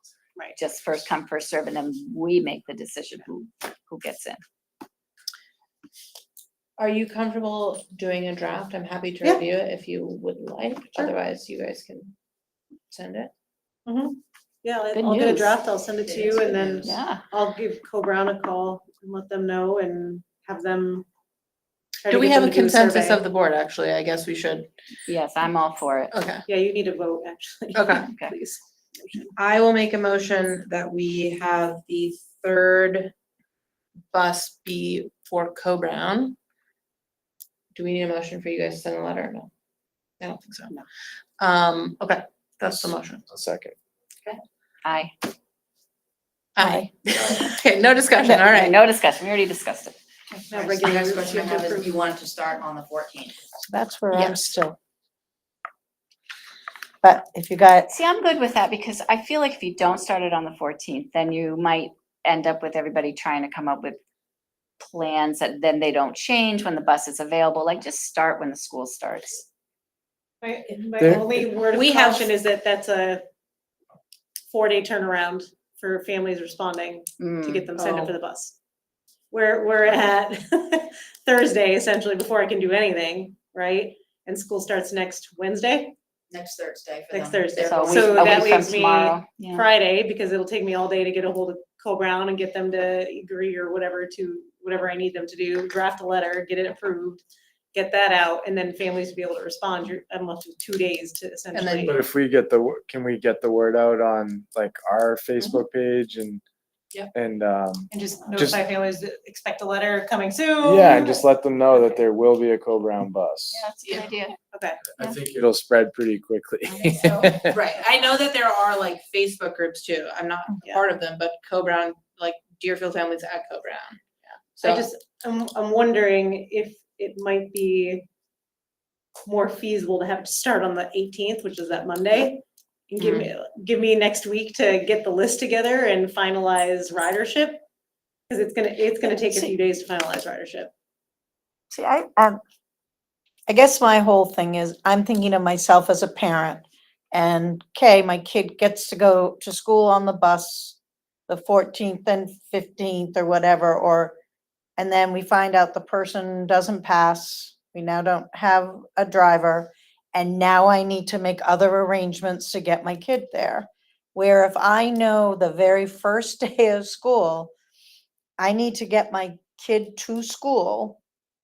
Right. just first come, first serve, and then we make the decision who, who gets in. Are you comfortable doing a draft? I'm happy to Yeah. review it if you would like, Sure. otherwise you guys can send it. Mm-hmm. Yeah, Good I'll I'll get a news. draft, I'll send it to you and then Yeah. I'll give Co Brown a call and let them know and have them. try to Do we get have them a to do consensus survey. of the board, actually? I guess we should, Yes, I'm all for it. okay, Yeah, you need a vote, actually. okay. Okay. Please. I will make a motion that we have the third bus be for Co-Brown. Do we need a motion for you guys to send a letter? No. I don't think so. No. Um, okay, that's the motion. A second. Aye. Aye. Okay, no discussion, all right. No discussion. We already discussed it. Now, Alright, so regular The next moves, question you I have have to is, approve. you want to start on the fourteenth? That's where I'm Yes. still. But if you got, See, I'm good with that because I feel like if you don't start it on the fourteenth, then you might end up with everybody trying to come up with plans that then they don't change when the bus is available. Like just start when the school starts. My, my There- only word of We have- caution is that that's a four-day turnaround for families responding to Mm, get them sent up Oh. for the bus. We're, we're at Thursday essentially before I can do anything, right? And school starts next Wednesday, Next Thursday for them. Next Thursday. So a week, So a that week from leaves me tomorrow. Yeah. Friday, because it'll take me all day to get a hold of Cole Brown and get them to agree or whatever to, whatever I need them to do, draft a letter, get it approved, get that out, and then families to be able to respond. You're, I'm left with two days to essentially. But if we get the, wo- can we get the word out on like our Mm-hmm. Facebook page and? Yep. And, um, And just Just- notify families, that expect a letter coming soon. Oh, yeah, and just let them know that there will be a Co-Brown bus. Yeah, that's a good idea. Okay, I think it'll spread pretty quickly. Right, I know that there are like Facebook groups too, I'm not a Yeah. part of them, but Co-Brown, like Deerfield families at Co-Brown. I So, just, I'm, I'm wondering if it might be more feasible to have it start on the eighteenth, which is that Monday. And give me, Mm-hmm. give me next week to get the list together and finalize ridership. Cause it's gonna, it's gonna take a few days to finalize ridership. see, I, um, I guess my whole thing is, I'm thinking of myself as a parent. And, okay, my kid gets to go to school on the bus the fourteenth and fifteenth or whatever, or, and then we find out the person doesn't pass. We now don't have a driver. And now I need to make other arrangements to get my kid there. Where if I know the very first day of school, I need to get my kid to school